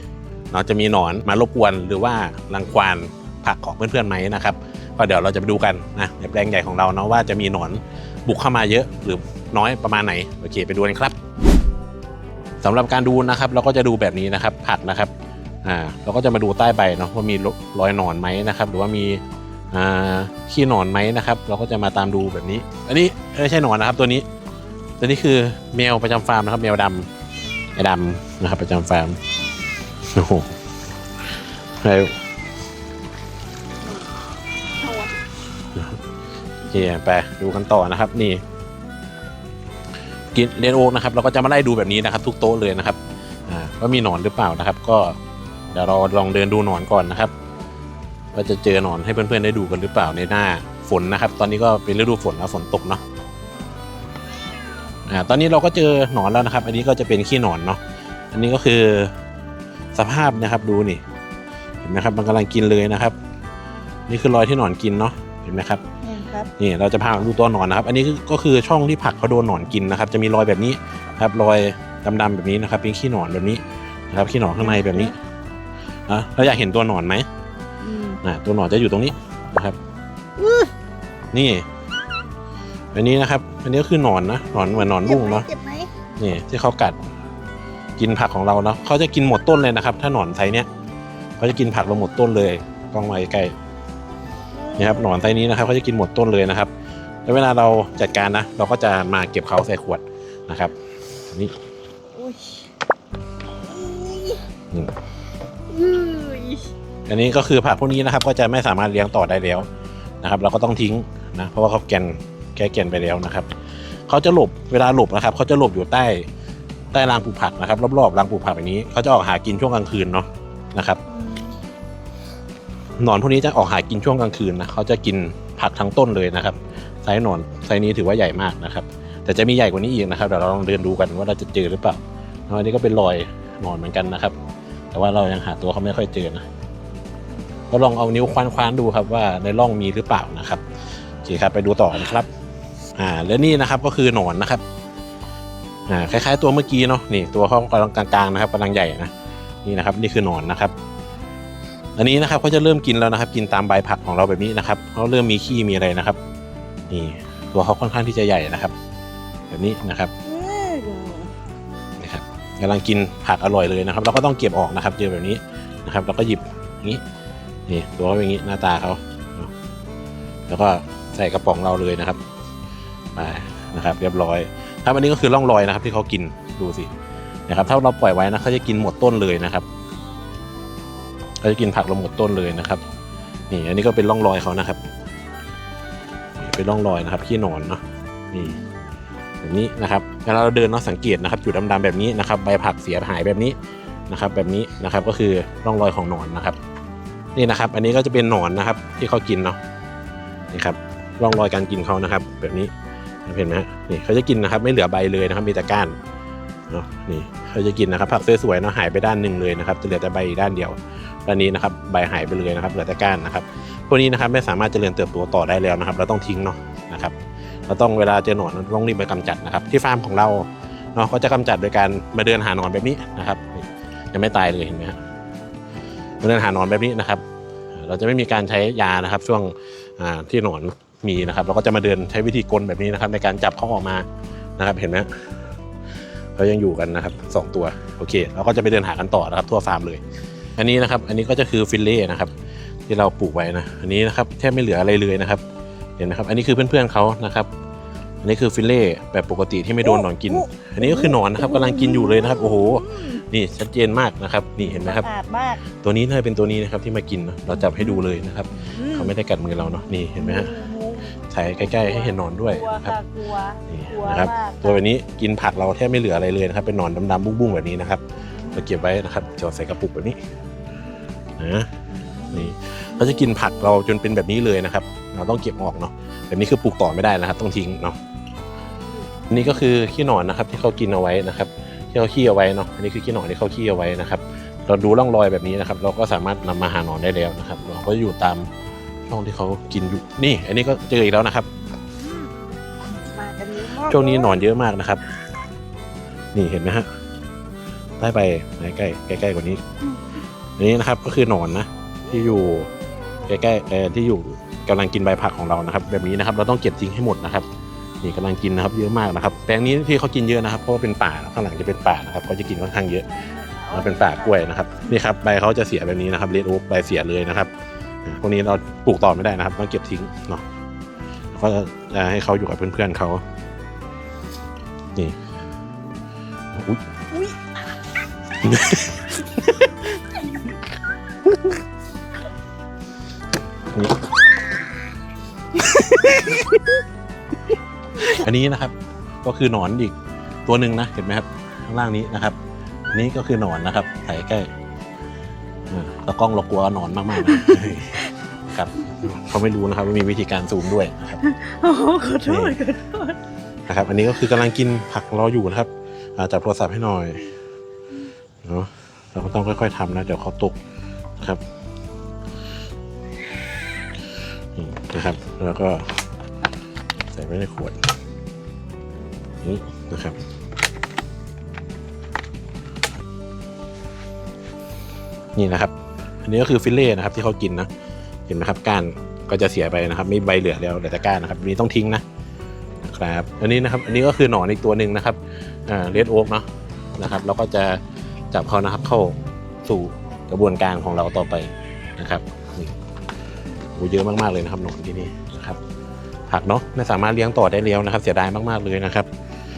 เนาะจะมีหนอนมารบกวนหรือว่ารังควานผักของเพื่อนๆไหมนะครับก็เดี๋ยวเราจะไปดูกันนะในแปลงใหญ่ของเราเนาะว่าจะมีหนอนบุกเข้ามาเยอะหรือน้อยประมาณไหนโอเคไปดูกันครับ สำหรับการดูนะครับ เราก็จะดูแบบนี้นะครับ ผักนะครับอ่าเราก็จะมาดูใต้ใบเนาะว่ามีรอยหนอนไหมนะครับ หรือว่ามีอ่าขี้หนอนไหมนะครับ เราก็จะมาตามดูแบบนี้ อันนี้ไม่ใช่หนอนนะครับ ตัวนี้ตัวนี้คือแมวประจำฟาร์มนะครับ แมวดำไอ้ดำนะครับ ประจำฟาร์มโอ้โหแล้วโอเคไปดูกันต่อนะครับนี่ กินเรนโอนะครับเราก็จะมาไล่ดูแบบนี้นะครับ ทุกโต๊ะเลยนะครับว่ามีหนอนหรือเปล่านะครับ ก็เดี๋ยวเราลองเดินดูหนอนก่อนนะครับว่าจะเจอหนอนให้เพื่อนๆได้ดูกันหรือเปล่าในหน้าฝนนะครับ ตอนนี้ก็เป็นฤดูฝนแล้วฝนตกเนาะอ่าตอนนี้เราก็เจอหนอนแล้วนะครับ อันนี้ก็จะเป็นขี้หนอนเนาะอันนี้ก็คือสภาพนะครับดูนี่เห็นไหมครับมันกำลังกินเลยนะครับ นี่คือรอยที่หนอนกินเนาะเห็นไหมครับ ครับ นี่เราจะพาดูตัวหนอนนะครับ อันนี้ก็คือช่องที่ผักเขาโดนหนอนกินนะครับ จะมีรอยแบบนี้นะครับรอยดำๆแบบนี้นะครับเป็นขี้หนอนแบบนี้นะครับขี้หนอนข้างในแบบนี้นะเราอยากเห็นตัวหนอนไหมอืมนะตัวหนอนจะอยู่ตรงนี้นะครับนี่ อันนี้นะครับ อันนี้ก็คือหนอนนะหนอนเหมือนหนอนบุ้งเนาะ เจ็บไหมนี่ที่เขากัดกินผักของเราเนาะเขาจะกินหมดต้นเลยนะครับ ถ้าหนอนไซส์เนี้ยเขาจะกินผักเราหมดต้นเลยกล้องไว้ใกล้ นี่ครับหนอนไซส์นี้นะครับเขาจะกินหมดต้นเลยนะครับ แล้วเวลาเราจัดการนะ เราก็จะมาเก็บเขาใส่ขวดนะครับนี่อุ้ยอืมอุ้ยอันนี้ก็คือผักพวกนี้นะครับ ก็จะไม่สามารถเลี้ยงต่อได้แล้วนะครับ เราก็ต้องทิ้งนะเพราะว่าเขาแกนแก้แกนไปแล้วนะครับเขาจะหลบเวลาหลบนะครับเขาจะหลบอยู่ใต้ใต้รางปลูกผักนะครับ รอบๆรางปลูกผักแบบนี้เขาจะออกหากินช่วงกลางคืนเนาะนะครับอืม หนอนพวกนี้จะออกหากินช่วงกลางคืนนะเขาจะกินผักทั้งต้นเลยนะครับไซส์หนอนไซส์นี้ถือว่าใหญ่มากนะครับ แต่จะมีใหญ่กว่านี้อีกนะครับเดี๋ยวเราลองเดินดูกันว่าเราจะเจอหรือเปล่าอันนี้ก็เป็นรอยหนอนเหมือนกันนะครับ แต่ว่าเรายังหาตัวเขาไม่ค่อยเจอนะก็ลองเอานิ้วควานควานๆดูครับว่าในร่องมีหรือเปล่านะครับโอเคครับไปดูต่อกันครับอ่าและนี่นะครับก็คือหนอนนะครับอ่าคล้ายๆตัวเมื่อกี้เนาะนี่ตัวเขากำลังกลางๆนะครับกำลังใหญ่นะนี่นะครับ นี่คือหนอนนะครับ อันนี้นะครับเขาจะเริ่มกินแล้วนะครับ กินตามใบผักของเราแบบนี้นะครับเขาเริ่มมีขี้มีอะไรนะครับ นี่ตัวเขาค่อนข้างที่จะใหญ่นะครับ แบบนี้นะครับนะครับกำลังกินผักอร่อยเลยนะครับ เราก็ต้องเก็บออกนะครับเจอแบบนี้นะครับ เราก็หยิบอย่างนี้นี่ตัวเขาอย่างนี้หน้าตาเขาแล้วก็ใส่กระป๋องเราเลยนะครับมานะครับ เรียบร้อยครับอันนี้ก็คือร่องรอยนะครับ ที่เขากินดูสินะครับ ถ้าเราปล่อยไว้นะเขาจะกินหมดต้นเลยนะครับ เขาจะกินผักเราหมดต้นเลยนะครับ นี่อันนี้ก็เป็นร่องรอยเขานะครับนี่เป็นร่องรอยนะครับขี้หนอนเนาะนี่แบบนี้นะครับเวลาเราเดินเราสังเกตนะครับจุดดำๆแบบนี้นะครับใบผักเสียหายแบบนี้นะครับ แบบนี้นะครับก็คือร่องรอยของหนอนนะครับ นี่นะครับ อันนี้ก็จะเป็นหนอนนะครับ ที่เขากินเนาะนี่ครับร่องรอยการกินเขานะครับ แบบนี้เห็นไหมฮะนี่เขาจะกินนะครับ ไม่เหลือใบเลยนะครับ มีแต่ก้านเนาะนี่เขาจะกินนะครับ ผักสวยๆเนาะหายไปด้านหนึ่งเลยนะครับจะเหลือแต่ใบด้านเดียว ด้านนี้นะครับใบหายไปเลยนะครับเหลือแต่ก้านนะครับพวกนี้นะครับไม่สามารถเจริญเติบโตต่อได้แล้วนะครับ เราต้องทิ้งเนาะนะครับ เราต้องเวลาเจอหนอนเราต้องรีบไปกำจัดนะครับ ที่ฟาร์มของเราเนาะก็จะกำจัดโดยการมาเดินหาหนอนแบบนี้นะครับยังไม่ตายเลยเห็นไหมฮะมาเดินหาหนอนแบบนี้นะครับ เราจะไม่มีการใช้ยานะครับ ช่วงที่หนอนมีนะครับ เราก็จะมาเดินใช้วิธีกลแบบนี้นะครับ ในการจับเขาออกมานะครับ เห็นไหมเขายังอยู่กันนะครับสองตัวโอเคเราก็จะไปเดินหากันต่อนะครับ ทั่วฟาร์มเลย อันนี้นะครับ อันนี้ก็จะคือฟิลเล่นะครับ ที่เราปลูกไว้นะ อันนี้นะครับแทบไม่เหลืออะไรเลยนะครับ เห็นไหมครับ อันนี้คือเพื่อนๆเขานะครับ อันนี้คือฟิลเล่แบบปกติที่ไม่โดนหนอนกิน อันนี้ก็คือหนอนนะครับกำลังกินอยู่เลยนะครับ โอ้โห นี่ชัดเจนมากนะครับ นี่เห็นไหมครับ สะอาดมากตัวนี้น่าจะเป็นตัวนี้นะครับที่มากินเนอะเราจับให้ดูเลยนะครับอืเขาไม่ได้กัดมือเราเนาะ นี่เห็นไหมฮะ ถ่ายใกล้ๆให้เห็นหนอนด้วยกลัวนะครับ ค่ะกลัวนี่กลัวนะครับมากตัวแบบนี้กินผักเราแทบไม่เหลืออะไรเลยนะครับเป็นหนอนดำๆบุ้งๆแบบนี้นะครับเราเก็บไว้นะครับจะใส่กระปุกแบบนี้ นะนี่เขาจะกินผักเราจนเป็นแบบนี้เลยนะครับ เราต้องเก็บออกเนาะแบบนี้คือปลูกต่อไม่ได้นะครับ ต้องทิ้งเนาะอันนี่ก็คือขี้หนอนนะครับ ที่เขากินเอาไว้นะครับที่เขาขี้เอาไว้เนาะอันนี้คือขี้หนอนที่เขาขี้เอาไว้นะครับ เราดูร่องรอยแบบนี้นะครับ เราก็สามารถนำมาหาหนอนได้แล้วนะครับหนอนก็อยู่ตามช่องที่เขากินอยู่นี่ อันนี้ก็เจออีกแล้วนะครับมากันเยอะมากช่วงนี้หนอนเยอะมากนะครับ นี่เห็นไหมฮะได้ไปไหนใกล้ใกล้ใกล้กว่านี้ อันนี้นะครับก็คือหนอนนะที่อยู่ใกล้ๆเอ่อที่อยู่กำลังกินใบผักของเรานะครับ แบบนี้นะครับเราต้องเก็บทิ้งให้หมดนะครับนี่กำลังกินนะครับเยอะมากนะครับแปลงนี้ที่เขากินเยอะนะครับเพราะว่าเป็นป่าข้างหลังจะเป็นป่านะครับเขาจะกินค่อนข้างเยอะมันเป็นป่ากล้วยนะครับนี่ครับใบเขาจะเสียแบบนี้นะครับเลดโอ๊กใบเสียเลยนะครับอ่าพวกนี้เราปลูกต่อไม่ได้นะครับต้องเก็บทิ้งเนาะแล้วก็จะให้เขาอยู่กับเพื่อนๆเขานี่อุ๊ย อันนี้นะครับก็คือหนอนอีกตัวหนึ่งนะเห็นไหมครับข้างล่างนี้นะครับอันนี้ก็คือหนอนนะครับถ่ายใกล้อ่าแล้วกล้องเรากลัวหนอนมากๆนะครับเขาไม่รู้นะครับว่ามีวิธีการซูมด้วยนะครับโอ้โหขอโทษขอโทษนะครับ อันนี้ก็คือกำลังกินผักของเราอยู่นะครับอาจับโทรศัพท์ให้หน่อยเนาะเราก็ต้องค่อยๆทำนะเดี๋ยวเขาตกนะครับนี่นะครับ แล้วก็ใส่ไว้ในขวด นี่นะครับ นี่นะครับ อันนี้ก็คือฟิลเล่นะครับที่เขากินนะ เห็นไหมครับก้านก็จะเสียไปนะครับ ไม่ใบเหลือแล้วเหลือแต่ก้านนะครับนี้ต้องทิ้งนะนะครับอันนี้นะครับอันนี้ก็คือหนอนอีกตัวหนึ่งนะครับอ่าเลดโอ๊กเนาะนะครับเราก็จะจับเขานะครับเข้าสู่กระบวนการของเราต่อไปนะครับนี่โอ้เยอะมากๆเลยนะครับหนอนที่นี่นะครับผักเนาะไม่สามารถเลี้ยงต่อได้แล้วนะครับ เสียดายมากๆเลยนะครับ